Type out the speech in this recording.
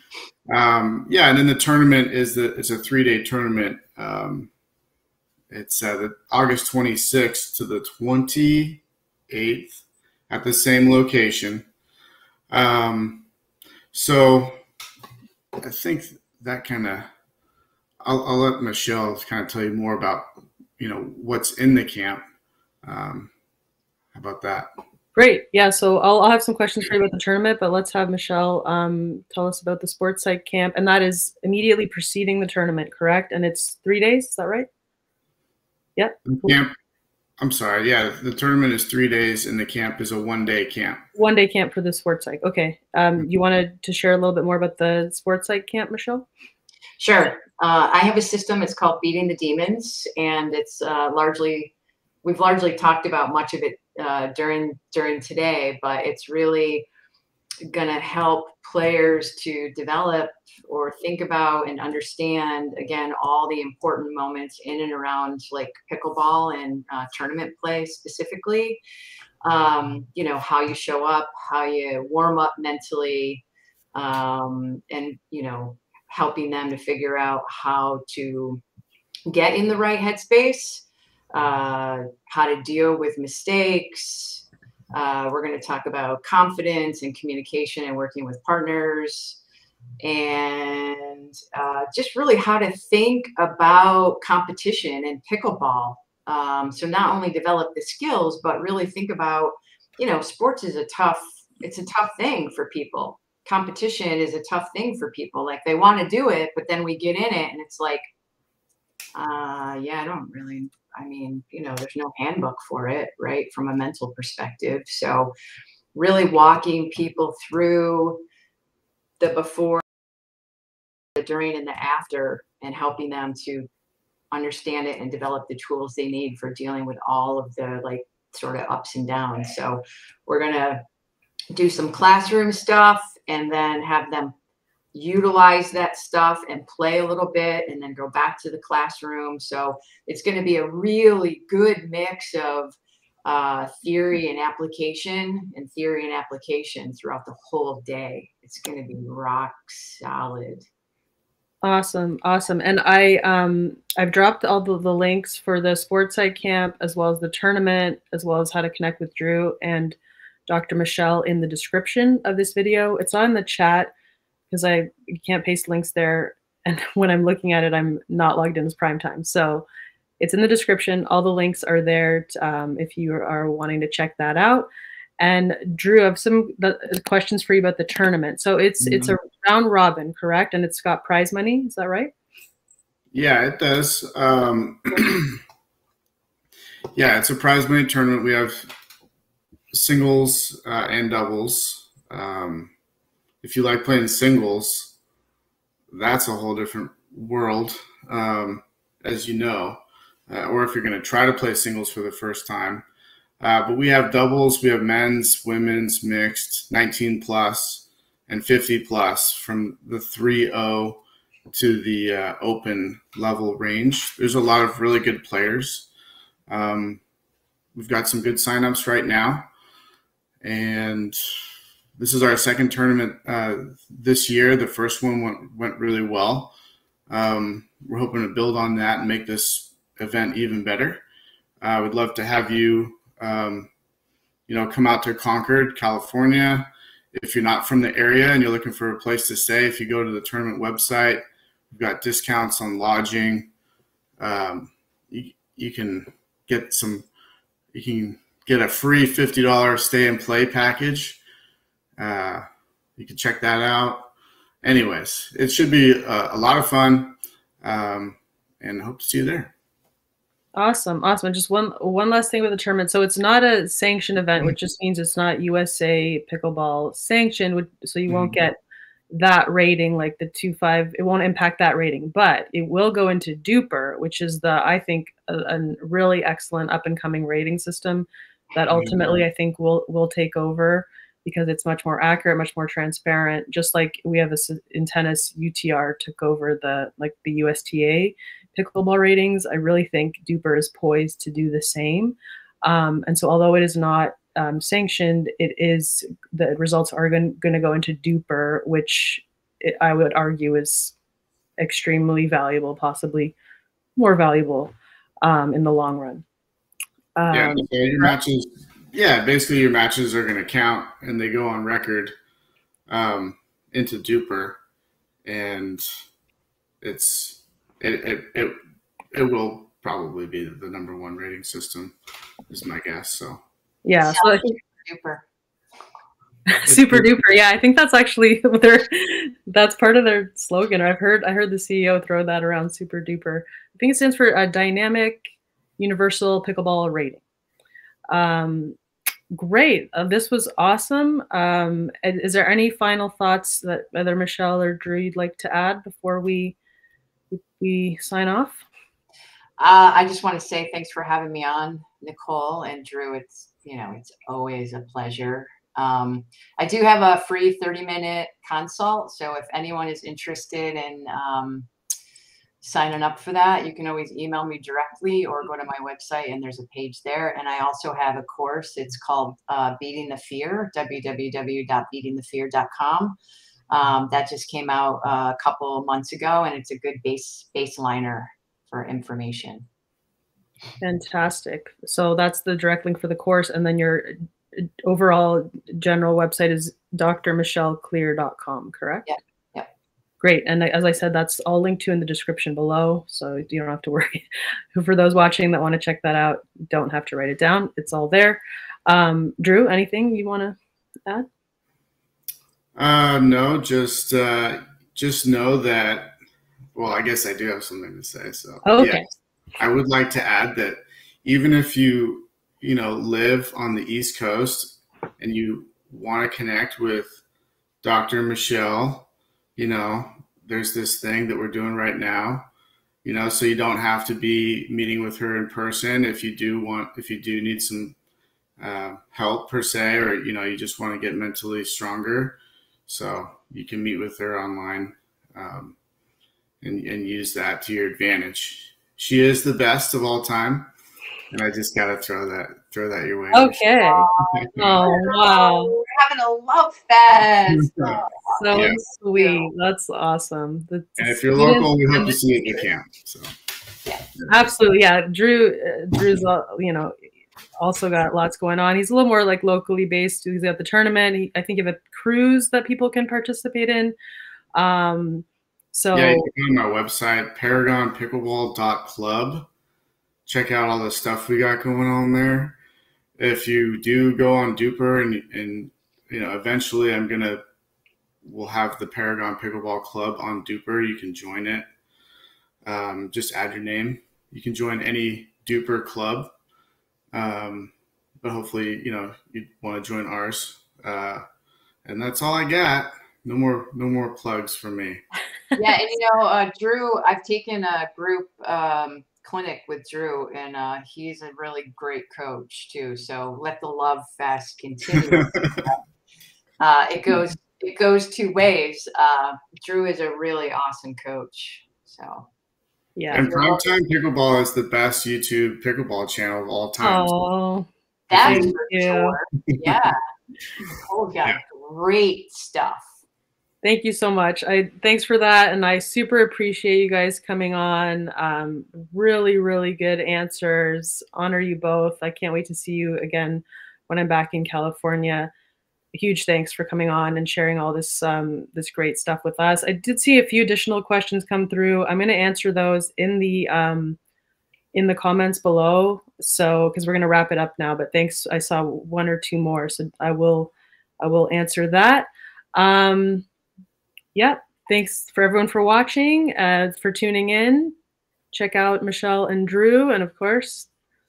Um, yeah, and then the tournament is the it's a three day tournament. Um, it's uh, the August 26th to the 28th at the same location. Um, so I think that kind of I'll, I'll let Michelle kind of tell you more about you know what's in the camp. Um, how about that? Great. Yeah. So I'll, I'll have some questions for you about the tournament, but let's have Michelle um, tell us about the sports psych camp, and that is immediately preceding the tournament, correct? And it's three days. Is that right? Yep. The camp. I'm sorry. Yeah, the tournament is three days, and the camp is a one day camp. One day camp for the sports psych. Okay. Um, you wanted to share a little bit more about the sports psych camp, Michelle? Sure. Uh, I have a system. It's called Beating the Demons, and it's uh, largely we've largely talked about much of it uh, during during today, but it's really going to help players to develop or think about and understand again all the important moments in and around like pickleball and uh, tournament play specifically. Um, you know how you show up how you warm up mentally um, and you know helping them to figure out how to get in the right headspace uh, how to deal with mistakes uh, we're going to talk about confidence and communication and working with partners and uh, just really how to think about competition and pickleball. Um, so not only develop the skills, but really think about, you know, sports is a tough, it's a tough thing for people. Competition is a tough thing for people. Like they want to do it, but then we get in it and it's like, uh, yeah, I don't really, I mean, you know, there's no handbook for it, right? From a mental perspective. So really walking people through the before, the during, and the after, and helping them to understand it and develop the tools they need for dealing with all of the like sort of ups and downs. So we're gonna do some classroom stuff and then have them utilize that stuff and play a little bit and then go back to the classroom. So it's going to be a really good mix of uh, theory and application and theory and application throughout the whole day. It's going to be rock solid. Awesome, awesome. And I um I've dropped all the, the links for the sports psych camp as well as the tournament, as well as how to connect with Drew and Dr. Michelle in the description of this video. It's on the chat because I can't paste links there. And when I'm looking at it, I'm not logged in as prime time. So it's in the description. All the links are there to, um, if you are wanting to check that out. And Drew, I have some questions for you about the tournament. So it's mm-hmm. it's a round robin, correct? And it's got prize money. Is that right? Yeah, it does. Um, yeah, it's a prize money tournament. We have singles uh, and doubles. Um, if you like playing singles, that's a whole different world, um, as you know uh, or if you're going to try to play singles for the first time. Uh, but we have doubles, we have men's, women's, mixed, 19 plus, and 50 plus from the 3 0 to the uh, open level range. There's a lot of really good players. Um, we've got some good signups right now. And this is our second tournament uh, this year. The first one went, went really well. Um, we're hoping to build on that and make this event even better. I uh, would love to have you, um, you know, come out to Concord, California. If you're not from the area and you're looking for a place to stay, if you go to the tournament website, we've got discounts on lodging. Um, you, you can get some, you can get a free $50 stay and play package. Uh, you can check that out. Anyways, it should be a, a lot of fun um, and hope to see you there. Awesome, awesome. And just one one last thing with the tournament. So it's not a sanctioned event, which just means it's not USA pickleball sanctioned. So you won't mm-hmm. get that rating like the two five. It won't impact that rating, but it will go into DUPR, which is the I think a, a really excellent up and coming rating system that ultimately I think will will take over because it's much more accurate, much more transparent. Just like we have a in tennis, UTR took over the like the USTA pickleball ratings. I really think DUPR is poised to do the same. Um, and so, although it is not um, sanctioned, it is the results are going to go into DUPR, which it, I would argue is extremely valuable, possibly more valuable um, in the long run. yeah, so your matches. Yeah, basically your matches are going to count, and they go on record um, into DUPR, and it's it, it, it, it will probably be the number one rating system is my guess. So yeah, so I think super super duper. Yeah, I think that's actually their that's part of their slogan. I've heard I heard the CEO throw that around super duper. I think it stands for a dynamic universal pickleball rating. Um, great. Uh, this was awesome. Um, is there any final thoughts that either Michelle or Drew you'd like to add before we we sign off? Uh, I just want to say thanks for having me on, Nicole and Drew. It's you know it's always a pleasure. Um, I do have a free 30 minute consult, so if anyone is interested in um, signing up for that, you can always email me directly or go to my website and there's a page there. And I also have a course. It's called uh, Beating the Fear, www.beatingthefear.com. Um, that just came out uh, a couple months ago, and it's a good base baseliner for information. Fantastic. So that's the direct link for the course, and then your overall general website is drmichellecleere.com, correct? Yeah. Great. And as I said, that's all linked to in the description below. So you don't have to worry. For those watching that want to check that out, don't have to write it down. It's all there. Um, Drew, anything you want to add? Uh, no, just uh, just know that. Well, I guess I do have something to say. So, oh, okay. Yeah, I would like to add that even if you you know live on the East Coast and you want to connect with Dr. Michelle you know, there's this thing that we're doing right now, you know, so you don't have to be meeting with her in person if you do want, if you do need some uh, help per se, or, you know, you just want to get mentally stronger. So you can meet with her online um, and, and use that to your advantage. She is the best of all time. And I just gotta throw that throw that your way. Okay. oh wow. We're having a love fest. so yeah. sweet. That's awesome. That's and if you're local, we hope to see it you at camp. So. Yeah. Absolutely. Yeah. Drew. Uh, Drew's you know also got lots going on. He's a little more like locally based. He's got the tournament. He, I think you have a cruise that people can participate in. Um, so yeah, you can go on my website, paragonpickleball.club check out all the stuff we got going on there. If you do go on DUPR and and you know eventually I'm gonna we'll have the Paragon Pickleball Club on DUPR. You can join it. Um, just add your name. You can join any DUPR club. Um, but hopefully, you know, you want to join ours. Uh, and that's all I got. No more, no more plugs for me. yeah, and you know, uh, Drew, I've taken a group um, clinic with Drew, and uh, he's a really great coach too. So let the love fest continue. uh, it goes it goes two ways. Uh, Drew is a really awesome coach. So yeah, and Primetime Pickleball is the best YouTube pickleball channel of all time. Oh, that's for sure. Yeah, oh, got yeah. great stuff. Thank you so much. I thanks for that, and I super appreciate you guys coming on. Um, really, really good answers. Honor you both. I can't wait to see you again when I'm back in California. huge thanks for coming on and sharing all this um, this great stuff with us. I did see a few additional questions come through. I'm going to answer those in the um, in the comments below. So because we're going to wrap it up now, but thanks. I saw one or two more, so I will I will answer that. Um, yep. Thanks for everyone for watching, uh, for tuning in. Check out Michelle and Drew, and of course,